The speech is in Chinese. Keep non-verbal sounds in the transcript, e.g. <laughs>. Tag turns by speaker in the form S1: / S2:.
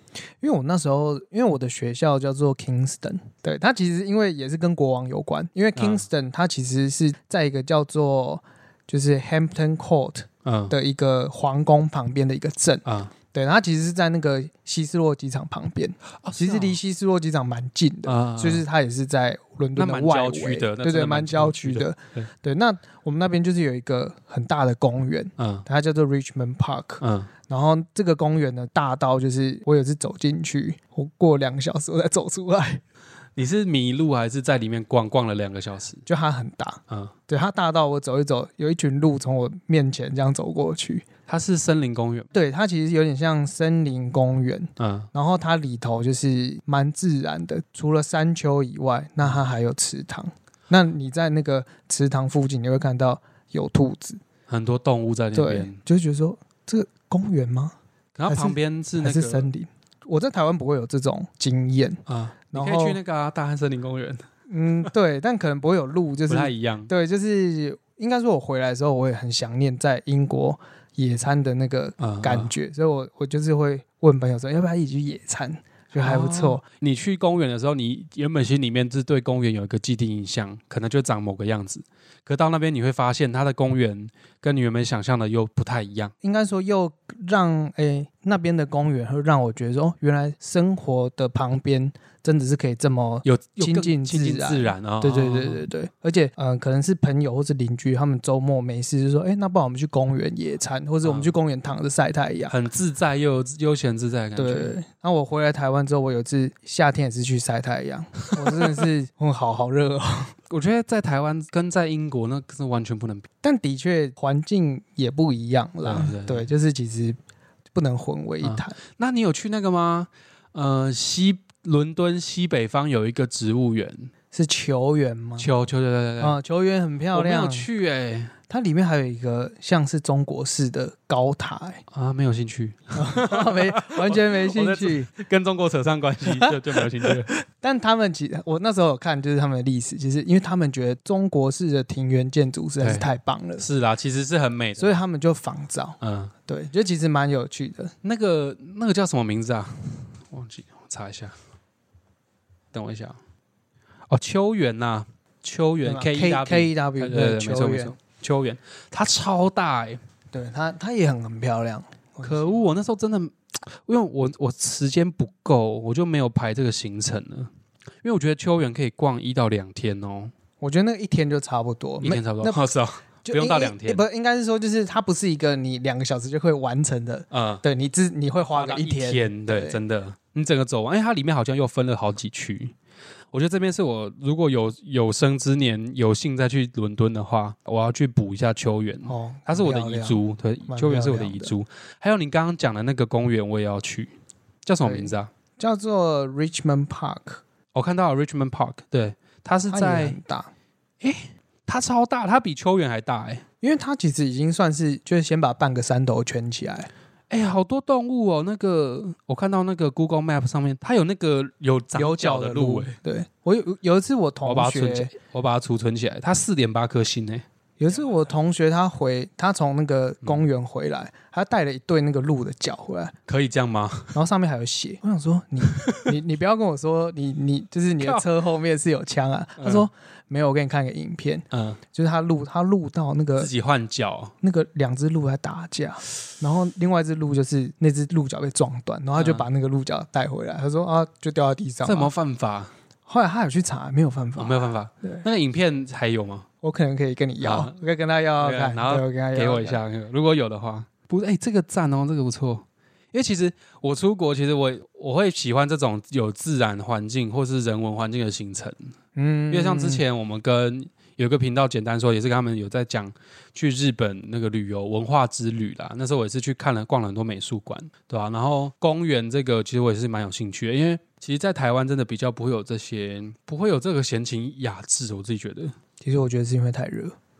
S1: 因为我那时候，因为我的学校叫做 Kingston，对，它其实因为也是跟国王有关，
S2: 嗯
S1: 因为 Kingston 它其实是在一个叫做就是 Hampton Court
S2: 嗯，
S1: 的一个皇宫旁边的一个镇，
S2: 啊，
S1: 对，它其实是在那个希斯洛机场旁边，其实离希斯洛机场蛮近的，
S2: 哦啊
S1: 就是它也是在伦敦
S2: 那
S1: 的
S2: 蛮
S1: 外
S2: 郊
S1: 围
S2: 区的那
S1: 对
S2: 真
S1: 对，
S2: 的蛮
S1: 蛮
S2: 郊
S1: 郊
S2: 区
S1: 区
S2: 的
S1: 的，对。那我们那边就是有一个很大的公园，
S2: 嗯
S1: 它叫做 Richmond Park，
S2: 嗯，
S1: 然后这个公园呢，大到就是我有一次走进去，我过两个小时我才走出来， <laughs>
S2: 你是迷路还是在里面逛逛了两个小时？
S1: 就它很大，
S2: 嗯，
S1: 对，它大到我走一走，有一群鹿从我面前这样走过去，
S2: 它是森林公园，
S1: 对，它其实有点像森林公园。
S2: 嗯，
S1: 然后它里头就是蛮自然的，除了山丘以外，那它还有池塘。那你在那个池塘附近，你会看到有兔子，
S2: 很多动物在那
S1: 对
S2: 边，，
S1: 就会觉得说这个公园吗？
S2: 然后旁边是
S1: 还
S2: 那
S1: 是
S2: 个
S1: 森林？我在台湾不会有这种经验，
S2: 啊，你
S1: 然
S2: 可以
S1: 后
S2: 去那个啊大汉森林公园，
S1: 嗯，对，但可能不会有路，就
S2: 不
S1: 是
S2: 太一样。
S1: 对，就是应该说，我回来的时候，我也很想念在英国野餐的那个
S2: 啊
S1: 感觉，所以我我就是会问朋友说，要不要一起去野餐，觉得还不错。
S2: 哦你去公园的时候，你原本心里面是对公园有一个既定印象，可能就长某个样子。可到那边你会发现，它的公园跟你原本想象的又不太一样。
S1: 应该说又让诶、那边的公园会让我觉得说，哦，原来生活的旁边真的是可以这么。
S2: 有有
S1: 亲
S2: 更
S1: 近
S2: 亲
S1: 自
S2: 近
S1: 然
S2: 自然啊！
S1: 对对
S2: 哦
S1: 对，对对，而且嗯、呃可能是朋友或是邻居，他们周末没事就说，哎、那不然我们去公园野餐，或者我
S2: 嗯
S1: 们去公园躺着晒太阳。
S2: 很自在又有悠闲自在的感
S1: 对，
S2: 觉。
S1: 然后我回来台湾之后，我有一次夏天也是去晒太
S2: <laughs>
S1: 阳，我真的是，嗯，好好热哦。 <laughs>
S2: 我觉得在台湾跟在英国那是完全不能比。
S1: 但的确环境也不一样啦，
S2: 对对对
S1: 对，就是其实不能混为一谈。
S2: 那你有去那个吗？呃，西伦敦西北方有一个植物园，
S1: 是球员吗？
S2: 球球对对对对，
S1: 啊，球员很漂
S2: 我没有
S1: 亮。
S2: 去哎、
S1: 它里面还有一个像是中国式的高塔、
S2: 啊，没有兴趣，
S1: 欸， <laughs> 没完全没兴趣。
S2: <laughs> 跟中国扯上关 <laughs> 系就就没有兴趣了。
S1: 但他们其我那时候有看，就是他们的历史，就是因为他们觉得中国式的庭园建筑实在是
S2: 对
S1: 太棒了，
S2: 是啦，其实是很美的。
S1: 所以他们就仿造。
S2: 嗯，
S1: 对，就其实蛮有趣的。
S2: 那个那个叫什么名字啊？忘记，我查一下。等我一下啊。哦，秋园呐、秋园 K E
S1: K
S2: W，
S1: K E W
S2: 对对
S1: 对
S2: 对，没错
S1: 球
S2: 没
S1: 员
S2: 错，，嗯秋园它超大哎、
S1: 对它它也很很漂亮。
S2: 可恶！我那时候真的，因为我我时间不够，我就没有排这个行程了。因为我觉得秋园可以逛一到两天哦，
S1: 我觉得那一天就差不多，
S2: 一天差不
S1: 那
S2: <laughs> 多。那是哦，
S1: 就
S2: 不用
S1: 应
S2: 到两天
S1: 不应该是说就是它不是一个你两个小时就会完成的，
S2: 嗯，
S1: 对你自你会花个
S2: 一
S1: 一天，
S2: 对，
S1: 对
S2: 真的，你整个走完，因为哎它里面好像又分了好几区。
S1: 嗯
S2: 我觉得这边是我如果有有生之年有幸再去伦敦的话，我要去补一下秋园。
S1: 哦，
S2: 它是我的
S1: 很
S2: 遗
S1: 漂亮，
S2: 珠，对，
S1: 蛮
S2: 秋园是我的
S1: 漂亮
S2: 遗
S1: 的
S2: 珠。还有你刚刚讲的那个公园，我也要去，叫什么
S1: 对
S2: 名字啊？
S1: 叫做 Richmond Park，
S2: 我看到了 Richmond Park，对，它是
S1: 它
S2: 在
S1: 也很大，
S2: 它超大，它比秋园还大哎、
S1: 因为它其实已经算是就是先把半个山头圈起来，
S2: 哎、好多动物哦。那个我看到那个 Google Map 上面，它有那个有长
S1: 有
S2: 角的
S1: 路
S2: 哎、，
S1: 对我有有一次我
S2: 我
S1: 同
S2: 把它存起
S1: 学
S2: 来，，我把它储存起来。它四点八颗星哎、
S1: 有一次我同学他回他从那个公园回来，他带了一对那个鹿的脚回来，
S2: 可以这样吗？
S1: 然后上面还有血。我想说
S2: <laughs>
S1: 你你你不要跟我说你你就是你的车后面是有枪啊。
S2: 嗯
S1: 他说没有，我给你看个影片，
S2: 嗯，
S1: 就是他录他录到那个
S2: 呃自己换脚，
S1: 那个两只鹿在打架，然后另外一只鹿就是那只鹿角被撞断，然后他就
S2: 嗯
S1: 把那个鹿角带回来。他说啊，就掉在地上
S2: 这
S1: 嘛。
S2: 有没有犯法？哦
S1: 后来他有去查，没有办法，
S2: 我、没有办法。
S1: 对
S2: 那个影片还有吗？
S1: 我可能可以跟你要
S2: 好，
S1: 我可以跟他要
S2: 对啊
S1: 要看，
S2: 然后
S1: 对我跟他要
S2: 给我一
S1: 看。
S2: 下，如果有的话。不，哎、这个赞哦，这个不错。因为其实我出国，其实我我会喜欢这种有自然环境或是人文环境的行程。
S1: 嗯
S2: 因为像之前我们跟有一个频道简单说也是跟他们有在讲去日本那个旅游文化之旅啦。那时候我也是去看了逛了很多美术馆，对啊吧、然后公园这个其实我也是蛮有兴趣的，因为其实，在台湾真的比较不会有这些，不会有这个闲情雅致，我自己觉得
S1: 其实我觉得是因为太热，